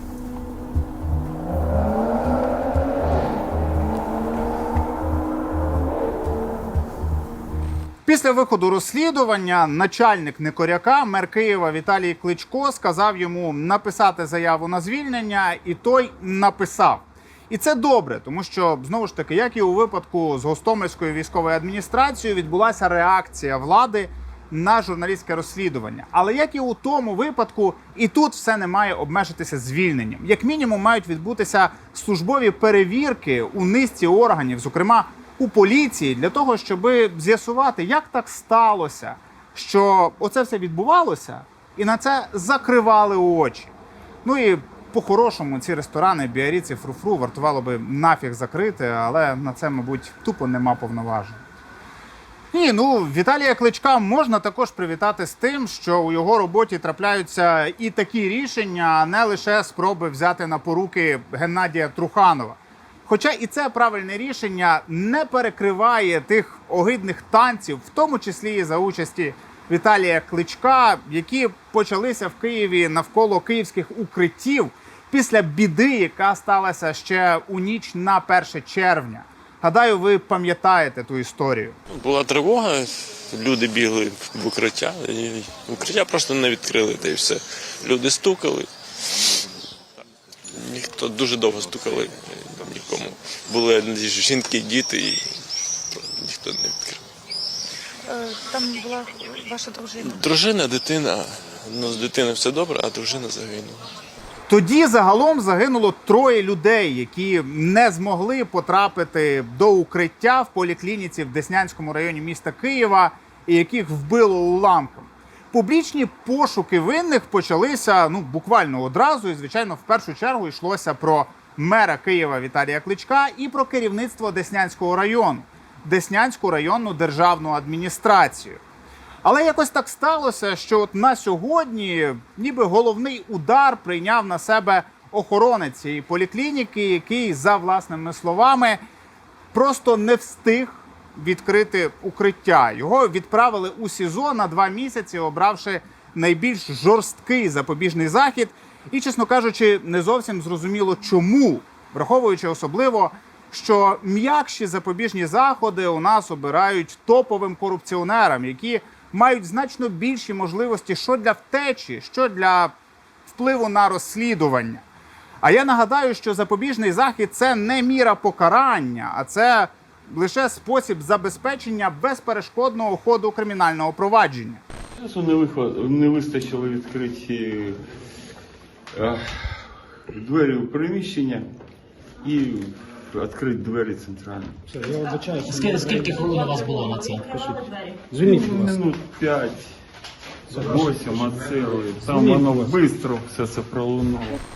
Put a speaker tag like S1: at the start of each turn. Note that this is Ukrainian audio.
S1: Після виходу розслідування начальник Никоряка, мер Києва Віталій Кличко, сказав йому написати заяву на звільнення, і той написав. І це добре, тому що знову ж таки, як і у випадку з Гостомельською військовою адміністрацією, відбулася реакція влади на журналістське розслідування. Але як і у тому випадку, і тут все не має обмежитися звільненням. Як мінімум, мають відбутися службові перевірки у низці органів, зокрема у поліції, для того, щоб з'ясувати, як так сталося, що оце все відбувалося, і на це закривали очі. Ну і по-хорошому ці ресторани Біаріці Фруфру вартувало би нафіг закрити, але на це, мабуть, тупо нема повноважень. Ні, ну Віталія Кличка можна також привітати з тим, що у його роботі трапляються і такі рішення, а не лише спроби взяти на поруки Геннадія Труханова. Хоча і це правильне рішення не перекриває тих огидних танців, в тому числі і за участі Віталія Кличка, які почалися в Києві навколо київських укриттів після біди, яка сталася ще у ніч на 1 червня. Гадаю, ви пам'ятаєте ту історію.
S2: Була тривога, люди бігли в укриття, і укриття просто не відкрили, та й все. Люди стукали. Ніхто дуже довго стукали, нікому. Були жінки, діти, і ніхто не відкрив.
S3: Е, Там була ваша дружина.
S2: Дружина, дитина, ну з дитиною все добре, а дружина загинула.
S1: Тоді загалом загинуло троє людей, які не змогли потрапити до укриття в поліклініці в Деснянському районі міста Києва, і яких вбило уламком. Публічні пошуки винних почалися ну буквально одразу, і звичайно, в першу чергу йшлося про мера Києва Віталія Кличка і про керівництво Деснянського району, Деснянську районну державну адміністрацію. Але якось так сталося, що от на сьогодні ніби головний удар прийняв на себе охоронець цієї поліклініки, який, за власними словами, просто не встиг відкрити укриття. Його відправили у СІЗО на два місяці, обравши найбільш жорсткий запобіжний захід. І, чесно кажучи, не зовсім зрозуміло, чому, враховуючи особливо, що м'якші запобіжні заходи у нас обирають топовим корупціонерам, які мають значно більші можливості що для втечі, що для впливу на розслідування. А я нагадаю, що запобіжний захід це не міра покарання, а це лише спосіб забезпечення безперешкодного ходу кримінального провадження.
S4: Часу не, виход... не вистачило відкриті е, двері у приміщення і відкрити двері центральні.
S5: Я Скільки, скільки хвилин у вас було на це?
S4: Звільніть минут 5, 8 оцели. Там воно швидко все це пролунуло.